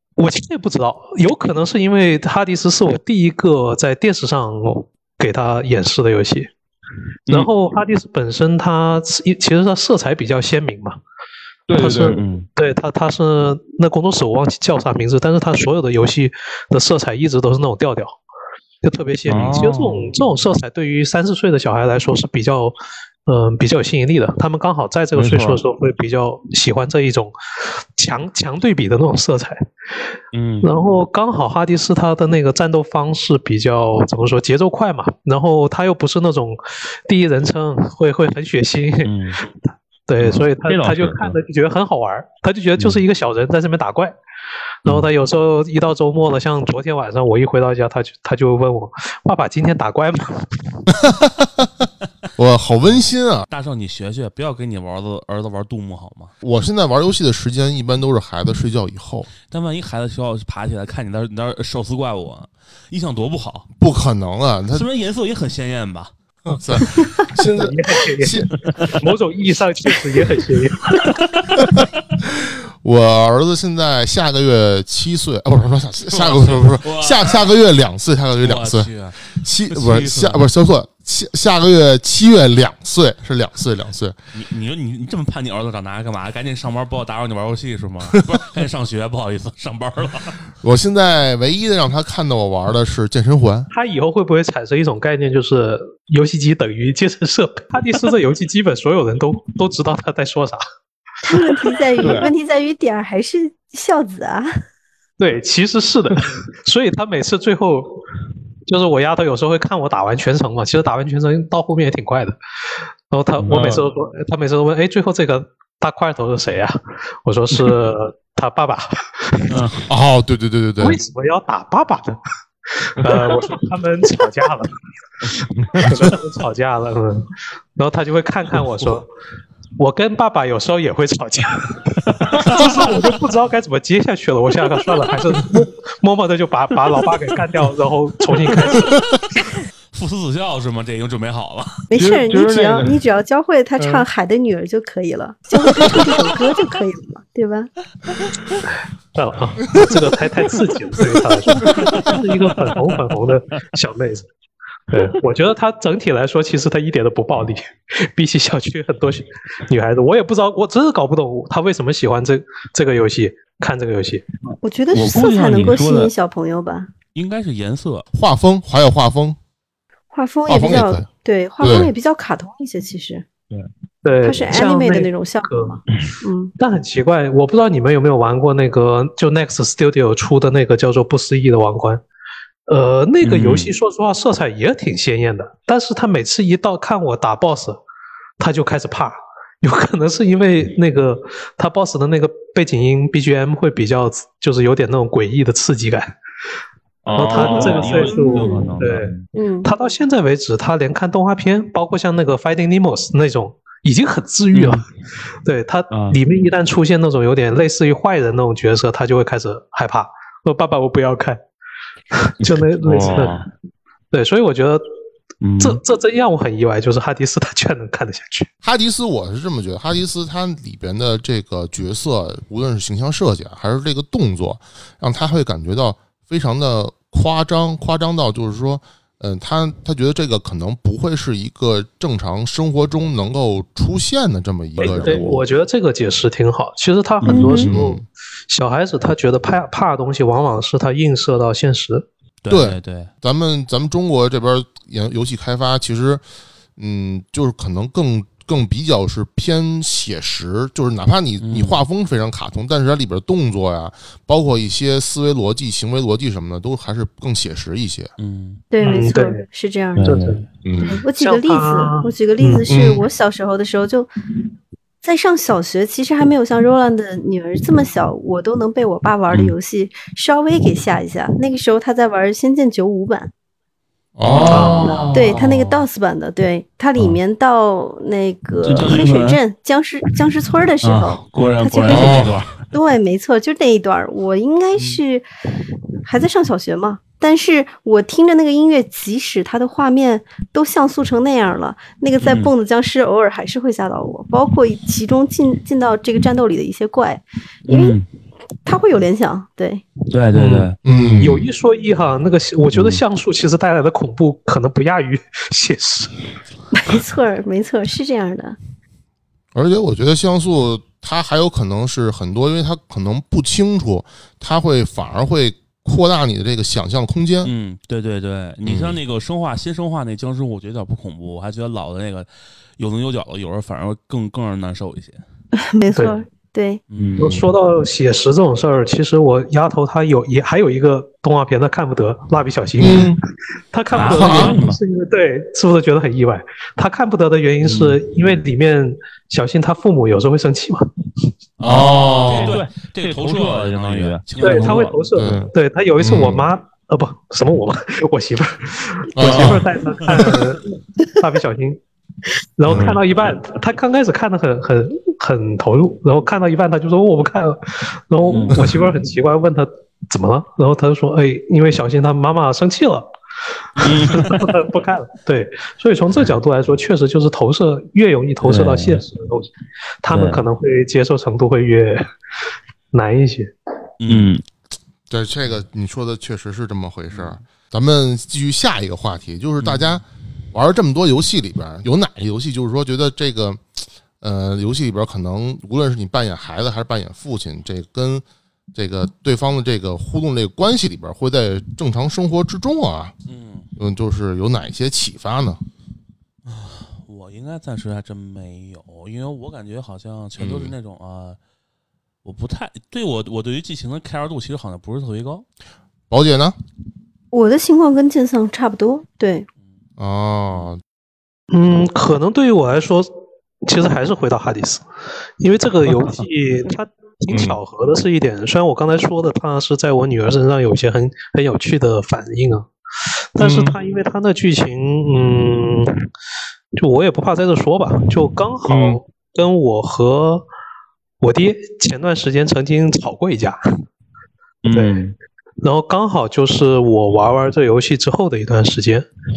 我其实也不知道，有可能是因为哈迪斯是我第一个在电视上给他演示的游戏，然后哈迪斯本身它其其实它色彩比较鲜明嘛，对它对是对，嗯，对他，他是那工作室我忘记叫啥名字，但是他所有的游戏的色彩一直都是那种调调，就特别鲜明。其实这哦种这种色彩对于三四岁的小孩来说是比较，嗯、比较有吸引力的。他们刚好在这个没岁数错的时候会比较喜欢这一种强强对比的那种色彩。嗯然后刚好哈迪斯他的那个战斗方式比较怎么说，节奏快嘛，然后他又不是那种第一人称会会很血腥，嗯，对，所以他这倒他就是看着就觉得很好玩儿，他就觉得就是一个小人在这边打怪。然后他有时候一到周末了，像昨天晚上我一回到家，他就他就问我：“爸爸今天打怪吗 我好温馨啊！大圣，你学学，不要给你儿子儿子玩杜牧好吗？我现在玩游戏的时间一般都是孩子睡觉以后，但万一孩子需要爬起来看你那儿你那儿手撕怪物，啊，印象多不好。不可能啊！他虽然颜色也很鲜艳吧，哇塞现在也很鲜艳，现某种意义上确实也很鲜艳。我儿子现在下个月七岁，啊，不是不是下下个月不是不是下下个月两岁，下个月两岁我，去七七不是岁下不是说错，下下个月七月两岁是两岁两岁，你你说你你这么盼你儿子长大干嘛？赶紧上班，不要打扰你玩游戏是吗？ 不是，赶紧上学，不好意思，上班了。我现在唯一的让他看到我玩的是健身环，它以后会不会产生一种概念，就是游戏机等于健身设备？哈迪斯的游戏基本所有人都都知道他在说啥。但问题在于，对问题在于点儿还是孝子啊。对，其实是的，所以他每次最后就是我丫头有时候会看我打完全程嘛，其实打完全程到后面也挺快的。然后他我每次都说，他每次都问，哎，最后这个大块头是谁呀、我说是他爸爸。哦，对对对对为对，什么要打爸爸 呢？呃，我说他们吵架了，我说他们吵架了，嗯，然后他就会看看我说，我跟爸爸有时候也会吵架， 这时候我就不知道该怎么接下去了。我想想算了，还是默默默的就把把老爸给干掉，然后重新开始。父慈子孝是吗？这已经准备好了。没事儿，其实你只那要个你只要教会他唱《海的女儿》就可以了，教会他唱这首歌就可以了嘛，对吧？算了啊， 这个太太刺激了，对于他来说，就是一个粉红粉红的小妹子。对，我觉得她整体来说，其实她一点都不暴力， 比起小区很多女孩子，我也不知道，我真是搞不懂她为什么喜欢这这个游戏，看这个游戏。我觉得我估是色计彩像能你够吸说的引小朋友吧，应该是颜色，画风还有画风，画风画也风比也较可以对，画风对也比较卡通一些。其实对，它是像 anime 的那种效果嘛，嗯，但很奇怪，我不知道你们有没有玩过那个就 Next Studio 出的那个叫做《不思议的王冠》。呃，那个游戏说实话色彩也挺鲜艳的，但是他每次一到看我打 BOSS，他就开始怕，有可能是因为那个他 BOSS 的那个背景音 BGM 会比较就是有点那种诡异的刺激感。哦，他这个岁数有可能的对嗯，他到现在为止，他连看动画片，包括像那个《Finding Nemo》那种，已经很治愈了。 对他嗯里面一旦出现那种有点类似于坏人那种角色，他就会开始害怕，说：“爸爸，我不要看。” 就 那类似的。哦对，所以我觉得嗯这这真让我很意外，就是哈迪斯他居然能看得下去。哈迪斯，我是这么觉得，哈迪斯他里边的这个角色，无论是形象设计啊还是这个动作，让他会感觉到非常的夸张，夸张到就是说，嗯，他他觉得这个可能不会是一个正常生活中能够出现的这么一个对，人物我。觉得这个解释挺好。其实他很多时候，嗯小孩子他觉得怕怕的东西，往往是他映射到现实。对对，咱们咱们中国这边游游戏开发，其实，嗯，就是可能更更比较是偏写实，就是哪怕你嗯你画风非常卡通，但是它里边的动作呀，包括一些思维逻辑、行为逻辑什么的，都还是更写实一些。嗯，对，嗯没错对，是这样的。对对对嗯我举个例子啊像，我举个例嗯子是嗯我小时候的时候就。在上小学，其实还没有像 Roland 的女儿这么小，我都能被我爸玩嗯的游戏稍微给吓一吓。那个时候他在玩《仙剑九五版》，哦对他那个 DOS 版的，对它里面到那个嗯就叫那黑水个镇僵尸僵尸村儿的时啊候，，果然他果就是然是这段，对，没错，就那一段儿，我应该是还在上小学嘛。但是我听着那个音乐，即使它的画面都像素成那样了，那个在嗯蹦的僵尸偶尔还是会吓到我，包括其中进进到这个战斗里的一些怪，因为嗯，它会有联想。对，对对对，嗯，有一说一哈，那个我觉得嗯像素其实带来的恐怖可能不亚于 现实。没错儿，没错儿，是这样的。而且我觉得像素它还有可能是很多，因为它可能不清楚，它会反而会扩大你的这个想象空间。嗯，对对对，你像那个生化新生化那僵尸，我觉得有点不恐怖，我还觉得老的那个有棱有角的，有时候反而更更让人难受一些。没错儿，对，嗯，说到写实这种事儿，其实我丫头她有也还有一个动画片，她看不得《蜡笔小新》嗯 她看不得啊的原因是因为对，是不是觉得很意外？她看不得的原因是因为里面小新他父母有时候会生气嘛，哦对，这个投射相当于，对，他会投射对。对他有一次我妈呃不什么我妈，我媳妇儿， 我媳妇儿带她看蜡笔小新，然后看到一半，她刚开始看的很很很投入，然后看到一半她就说我不看了，然后我媳妇儿很奇怪问她怎么了，然后她就说哎，因为小新他妈妈生气了， 不看了。对，所以从这角度来说，确实就是投射越容易投射到现实的东西，他们对可能会接受程度会越难一些。嗯，对，这个你说的确实是这么回事儿。咱们继续下一个话题，就是大家玩儿这么多游戏里边儿，有哪个游戏就是说觉得这个，呃，游戏里边儿可能无论是你扮演孩子还是扮演父亲，这跟这个对方的这个互动这个关系里边儿，会在正常生活之中啊，嗯，嗯，就是有哪一些启发呢？嗯我应该暂时还真没有，因为我感觉好像全都是嗯那种啊、我不太对我我对于剧情的 care 度其实好像不是特别 高。宝姐呢？我的情况跟剑桑差不多，对，哦，嗯，可能对于我来说，其实还是回到哈迪斯，因为这个游戏它挺巧合的是一点，虽然我刚才说的它是在我女儿身上有一些很很有趣的反应啊，但是它因为它的剧情，嗯，就我也不怕在这说吧，就刚好嗯跟我和我爹前段时间曾经吵过一架，对，然后刚好就是我玩玩这游戏之后的一段时间，